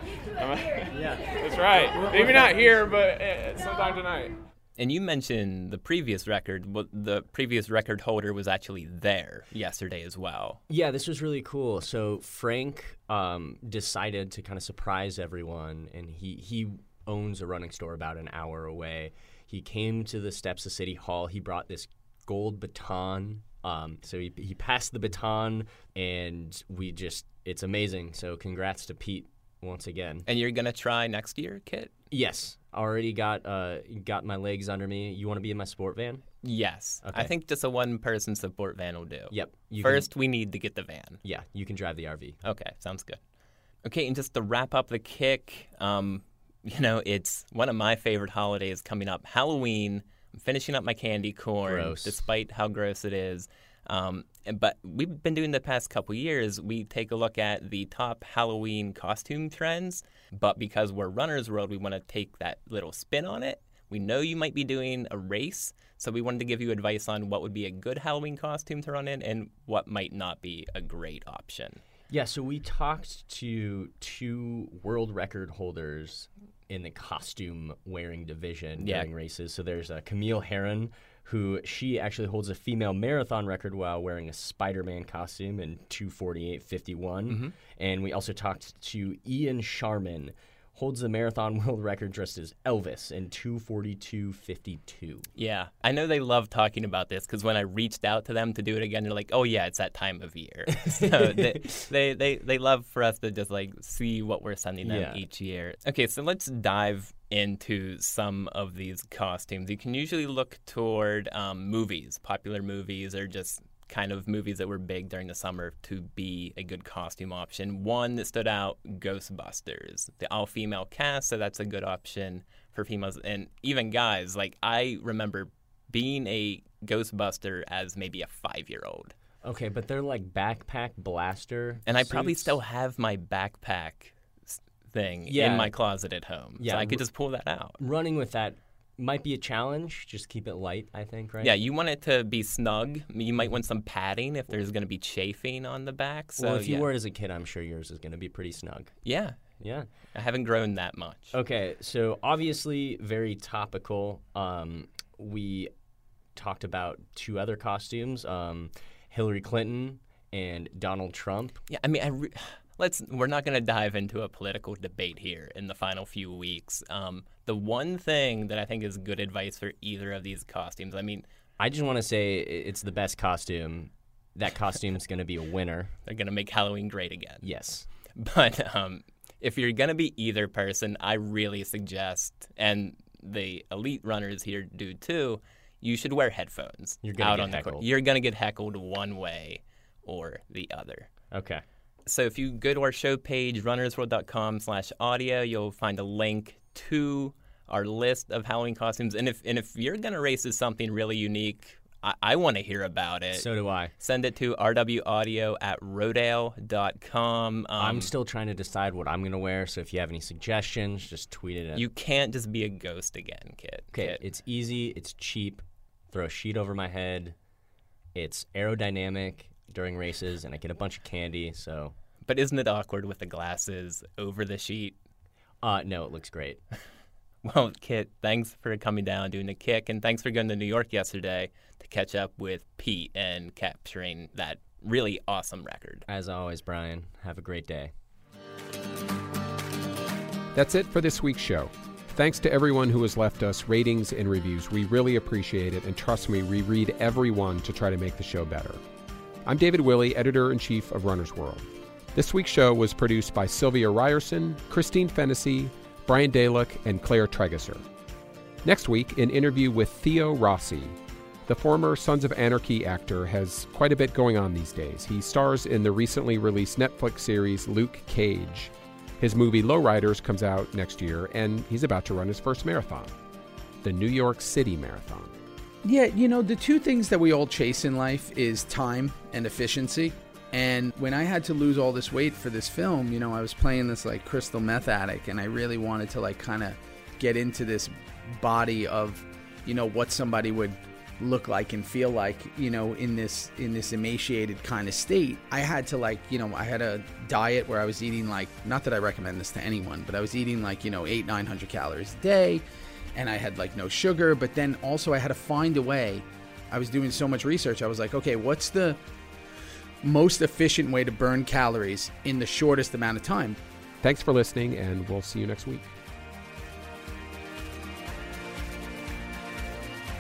yeah, that's right. Maybe not here, but uh, sometime tonight. And you mentioned the previous record. The previous record holder was actually there yesterday as well. Yeah, this was really cool. So Frank um, decided to kind of surprise everyone, and he he owns a running store about an hour away. He came to the steps of City Hall. He brought this gold baton. Um, so he he passed the baton, and we just it's amazing. So congrats to Pete once again. And you're gonna try next year, Kit? Yes, already got uh got my legs under me. You want to be in my sport van? Yes. Okay. I think just a one person support van will do. Yep. you can- First, we need to get the van. yeah, you can drive the RV. Okay, sounds good. Okay, and just to wrap up the kick, um, you know, it's one of my favorite holidays coming up Halloween. I'm finishing up my candy corn, Gross. despite how gross it is. Um, but we've been doing the past couple years. We take a look at the top Halloween costume trends, but because we're Runner's World, we want to take that little spin on it. We know you might be doing a race, so we wanted to give you advice on what would be a good Halloween costume to run in and what might not be a great option. Yeah, so we talked to two world record holders in the costume wearing division Yeah. during races. So there's uh, Camille Herron, who she actually holds a female marathon record while wearing a Spider-Man costume in 248.51. Mhm. And we also talked to Ian Sharman, holds the marathon world record dressed as Elvis in 242.52. Yeah, I know they love talking about this because when I reached out to them to do it again, they're like, "Oh yeah, it's that time of year." so they, they they they love for us to just like see what we're sending them Yeah. each year. Okay, so let's dive into some of these costumes. You can usually look toward um, movies, popular movies, or just kind of movies that were big during the summer to be a good costume option. One that stood out, Ghostbusters, the all-female cast, so that's a good option for females and even guys. Like I remember being a Ghostbuster as maybe a five-year-old. Okay, but they're like backpack blaster. And I probably still have my backpack thing Yeah. in my closet at home. Yeah, so I could just pull that out. running with that might be a challenge. Just keep it light, I think, right? Yeah, you want it to be snug. You might want some padding if there's going to be chafing on the back. So well, if you yeah. wore it as a kid, I'm sure yours is going to be pretty snug. yeah, Yeah. I haven't grown that much. Okay, so obviously very topical. Um, we talked about two other costumes: um, Hillary Clinton and Donald Trump. Yeah, I mean, I re- let's. We're not going to dive into a political debate here in the final few weeks. Um, the one thing that I think is good advice for either of these costumes. I mean, I just want to say it's the best costume. That costume is going to be a winner. they're going to make Halloween great again. Yes. But um, if you're going to be either person, I really suggest, and the elite runners here do too, you should wear headphones. You're gonna out get on the court. You're going to get heckled one way or the other. Okay. So if you go to our show page, runnersworld.com slash audio, you'll find a link to our list of Halloween costumes. And if and if you're gonna race as something really unique, I, I want to hear about it. So do I. Send it to rwaudio at rodale.com. Um, I'm still trying to decide what I'm going to wear. So if you have any suggestions, just tweet it. At You can't just be a ghost again, kid. Okay, Kid. it's easy, it's cheap. Throw a sheet over my head. It's aerodynamic during races, and I get a bunch of candy. So, But isn't it awkward with the glasses over the sheet? uh, no, it looks great. Well, Kit, thanks for coming down doing the kick, and thanks for going to New York yesterday to catch up with Pete and capturing that really awesome record. As always, Brian, have a great day. That's it for this week's show. Thanks to everyone who has left us ratings and reviews. We really appreciate it, and trust me, we read every one to try to make the show better. I'm David Willey, editor in chief of Runner's World. This week's show was produced by Sylvia Ryerson, Christine Fennessy, Brian Dalek, and Claire Trageser. Next week, an interview with Theo Rossi. The former Sons of Anarchy actor has quite a bit going on these days. He stars in the recently released Netflix series Luke Cage. His movie Lowriders comes out next year, and he's about to run his first marathon, the New York City Marathon. Yeah, you know, the two things that we all chase in life is time and efficiency. And when I had to lose all this weight for this film, you know, I was playing this like crystal meth addict, and I really wanted to like kind of get into this body of, you know, what somebody would look like and feel like, you know, in this in this emaciated kind of state. I had to like, you know, I had a diet where I was eating like, not that I recommend this to anyone, but I was eating like, you know, eight nine hundred calories a day, and I had like no sugar. But then also I had to find a way. I was doing so much research. I was like, okay, what's the most efficient way to burn calories in the shortest amount of time. Thanks for listening, and we'll see you next week.